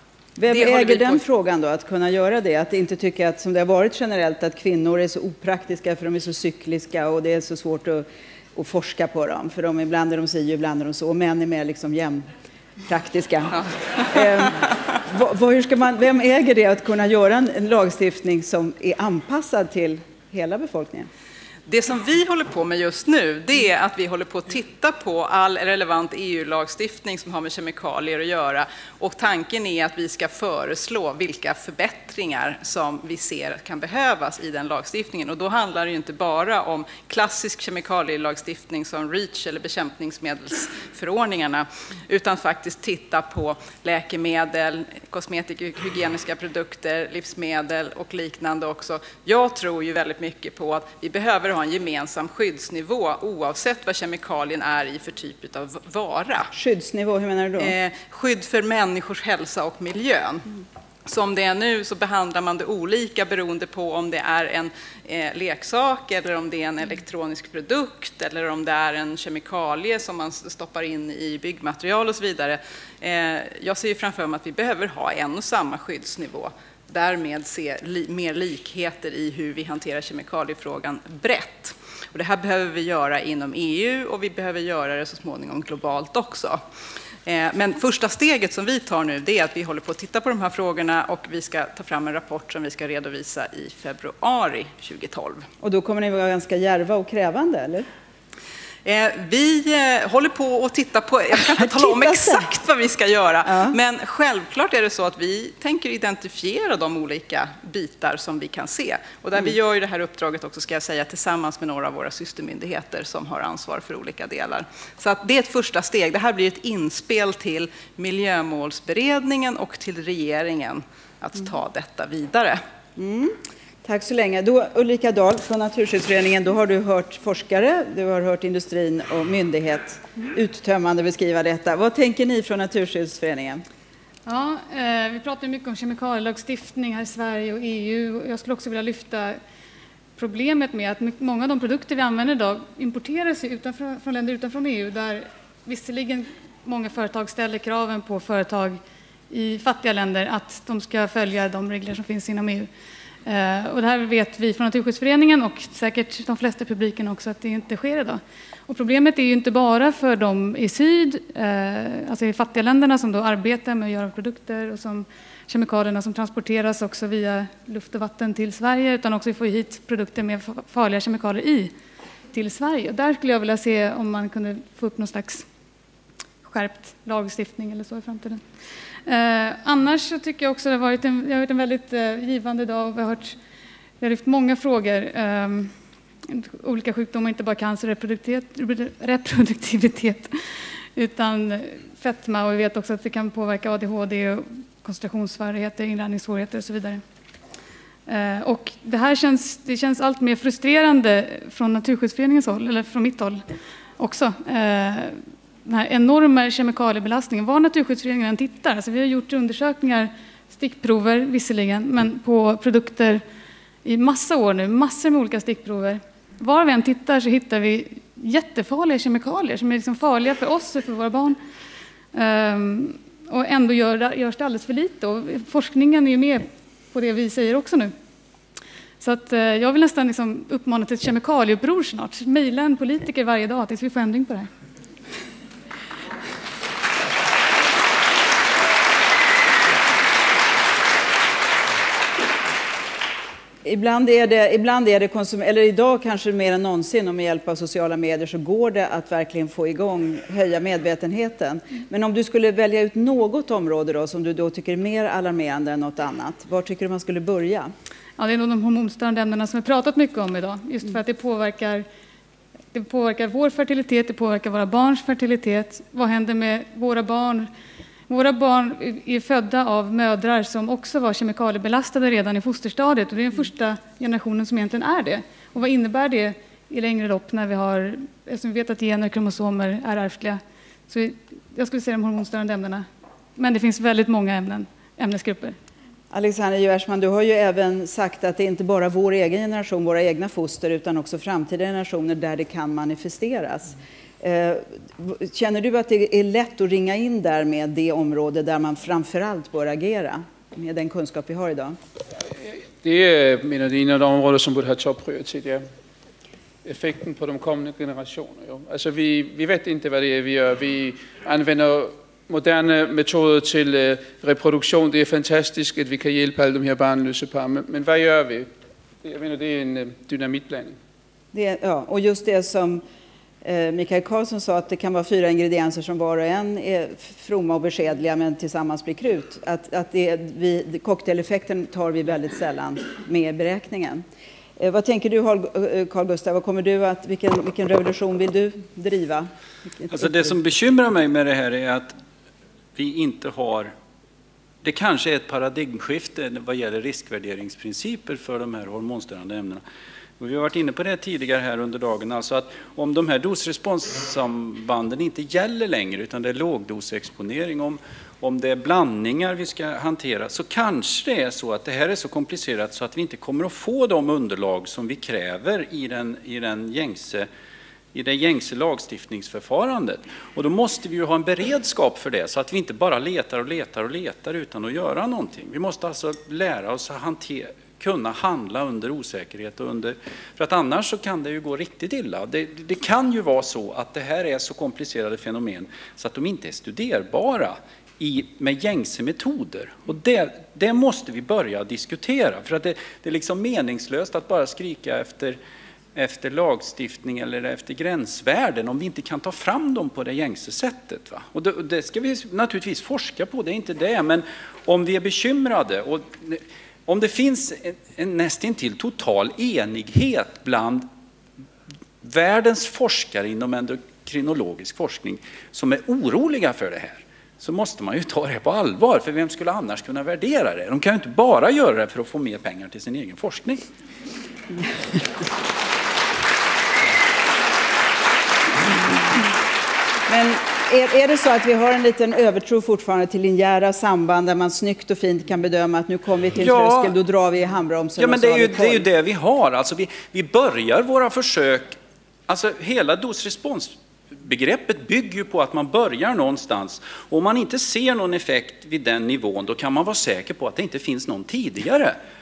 Vem det äger den frågan då, att kunna göra det? Att inte tycka att, som det har varit generellt, att kvinnor är så opraktiska för de är så cykliska och det är så svårt att och forska på dem. För de, ibland är de si och ibland är de så. Män är mer liksom jämnpraktiska. Ja. eh, vad, hur ska man, vem äger det att kunna göra en, en lagstiftning som är anpassad till hela befolkningen? Det som vi håller på med just nu, det är att vi håller på att titta på all relevant EU-lagstiftning som har med kemikalier att göra. Och tanken är att vi ska föreslå vilka förbättringar som vi ser kan behövas i den lagstiftningen. Och då handlar det ju inte bara om klassisk kemikalielagstiftning som REACH eller bekämpningsmedelsförordningarna, utan faktiskt titta på läkemedel, kosmetika, hygieniska produkter, livsmedel och liknande också. Jag tror ju väldigt mycket på att vi behöver ha en gemensam skyddsnivå oavsett vad kemikalien är i för typ av vara. Skyddsnivå, hur menar du då? Eh, skydd för människors hälsa och miljön. Mm. Som det är nu så behandlar man det olika beroende på om det är en eh, leksak eller om det är en elektronisk produkt eller om det är en kemikalie som man stoppar in i byggmaterial och så vidare. Eh, jag ser framför mig att vi behöver ha en och samma skyddsnivå därmed se li mer likheter i hur vi hanterar kemikaliefrågan brett. Och det här behöver vi göra inom EU och vi behöver göra det så småningom globalt också. Eh, men första steget som vi tar nu det är att vi håller på att titta på de här frågorna och vi ska ta fram en rapport som vi ska redovisa i februari 2012. Och då kommer ni vara ganska järva och krävande, eller? Eh, vi eh, håller på att titta på, jag kan inte tala om exakt vad vi ska göra, ja. men självklart är det så att vi tänker identifiera de olika bitar som vi kan se. Och där mm. vi gör ju det här uppdraget också, ska jag säga, tillsammans med några av våra systermyndigheter som har ansvar för olika delar. Så att det är ett första steg. Det här blir ett inspel till miljömålsberedningen och till regeringen att ta detta vidare. Mm. Tack så länge. Då, Ulrika Dahl från Naturskyddsföreningen, då har du hört forskare, du har hört industrin och myndighet uttömmande beskriva detta. Vad tänker ni från Naturskyddsföreningen? Ja, eh, vi pratar mycket om kemikalielagstiftning här i Sverige och EU. Jag skulle också vilja lyfta problemet med att många av de produkter vi använder idag importeras utanför, från länder utanför EU där visserligen många företag ställer kraven på företag i fattiga länder att de ska följa de regler som finns inom EU. Eh, och det här vet vi från Naturskyddsföreningen och säkert de flesta i publiken också att det inte sker idag. Och problemet är ju inte bara för de i syd, eh, alltså i fattiga länderna som då arbetar med att göra produkter och som kemikalierna som transporteras också via luft och vatten till Sverige utan också får hit produkter med farliga kemikalier i till Sverige. Och där skulle jag vilja se om man kunde få upp någon slags skärpt lagstiftning eller så i framtiden. Eh, annars så tycker jag också det har varit en, det har varit en väldigt eh, givande dag och vi har, hört, vi har lyft många frågor. Eh, olika sjukdomar, inte bara cancer och reproduktivitet, utan fetma och vi vet också att det kan påverka ADHD och koncentrationssvårigheter, inlärningssvårigheter och så vidare. Eh, och det här känns, det känns allt mer frustrerande från Naturskyddsföreningens håll, eller från mitt håll också. Eh, den här enorma kemikaliebelastningen, var Naturskyddsföreningen än tittar. Alltså vi har gjort undersökningar, stickprover visserligen, men på produkter i massa år nu, massor med olika stickprover. Var vi än tittar så hittar vi jättefarliga kemikalier som är liksom farliga för oss och för våra barn. Um, och ändå gör, görs det alldeles för lite. Och forskningen är ju med på det vi säger också nu. Så att, uh, jag vill nästan liksom uppmana till ett kemikalieuppror snart. Mejla en politiker varje dag tills vi får ändring på det här. Ibland är det, ibland är det konsum- eller idag kanske mer än någonsin och med hjälp av sociala medier så går det att verkligen få igång, höja medvetenheten. Men om du skulle välja ut något område då som du då tycker är mer alarmerande än något annat, var tycker du man skulle börja? Ja, det är nog de hormonstörande ämnena som vi pratat mycket om idag, just för att det påverkar det påverkar vår fertilitet, det påverkar våra barns fertilitet. Vad händer med våra barn våra barn är födda av mödrar som också var kemikaliebelastade redan i fosterstadiet och det är den första generationen som egentligen är det. Och vad innebär det i längre lopp när vi har, eftersom vi vet att gener och kromosomer är ärftliga. Så jag skulle säga de hormonstörande ämnena. Men det finns väldigt många ämnen, ämnesgrupper. Alexander Gersman, du har ju även sagt att det är inte bara vår egen generation, våra egna foster, utan också framtida generationer där det kan manifesteras. Eh, känner du att det är lätt att ringa in där med det område där man framförallt bör agera med den kunskap vi har idag? Det är menar det, en av de områden som borde ha topprioritet, ja. Effekten på de kommande generationerna. Ja. Alltså vi, vi vet inte vad det är vi gör. Vi använder moderna metoder till uh, reproduktion. Det är fantastiskt att vi kan hjälpa alla de här barnlösa par. Men, men vad gör vi? Jag menar, det är en uh, dynamitblandning. Det, ja, och just det som eh, Mikael Karlsson sa, att det kan vara fyra ingredienser som var och en är fromma och beskedliga men tillsammans blir krut. Att, att det, vi, cocktaileffekten tar vi väldigt sällan med i beräkningen. Eh, vad tänker du eh, Carl Gustaf, vad kommer du att, vilken, vilken revolution vill du driva? Alltså det som bekymrar mig med det här är att vi inte har det kanske är ett paradigmskifte vad gäller riskvärderingsprinciper för de här hormonstörande ämnena. Vi har varit inne på det tidigare här under dagen, alltså att om de här dosresponssambanden inte gäller längre utan det är lågdosexponering, om, om det är blandningar vi ska hantera så kanske det är så att det här är så komplicerat så att vi inte kommer att få de underlag som vi kräver i den, i den gängse i det gängse lagstiftningsförfarandet. Och då måste vi ju ha en beredskap för det så att vi inte bara letar och letar och letar utan att göra någonting. Vi måste alltså lära oss att hantera, kunna handla under osäkerhet och under, för att annars så kan det ju gå riktigt illa. Det, det kan ju vara så att det här är så komplicerade fenomen så att de inte är studerbara i, med gängse metoder. Och det, det måste vi börja diskutera för att det, det är liksom meningslöst att bara skrika efter efter lagstiftning eller efter gränsvärden om vi inte kan ta fram dem på det gängse sättet. Va? Och det, det, ska vi naturligtvis forska på, det är inte det, men om vi är bekymrade och om det finns en, en nästintill total enighet bland världens forskare inom endokrinologisk forskning som är oroliga för det här så måste man ju ta det på allvar, för vem skulle annars kunna värdera det? De kan ju inte bara göra det för att få mer pengar till sin egen forskning. Men är, är det så att vi har en liten övertro fortfarande till linjära samband där man snyggt och fint kan bedöma att nu kommer vi till ja. tröskel, då drar vi i handbromsen Ja, men det är, ju, det är ju det vi har. Alltså vi, vi börjar våra försök, alltså hela dos-respons begreppet bygger ju på att man börjar någonstans. Och om man inte ser någon effekt vid den nivån, då kan man vara säker på att det inte finns någon tidigare.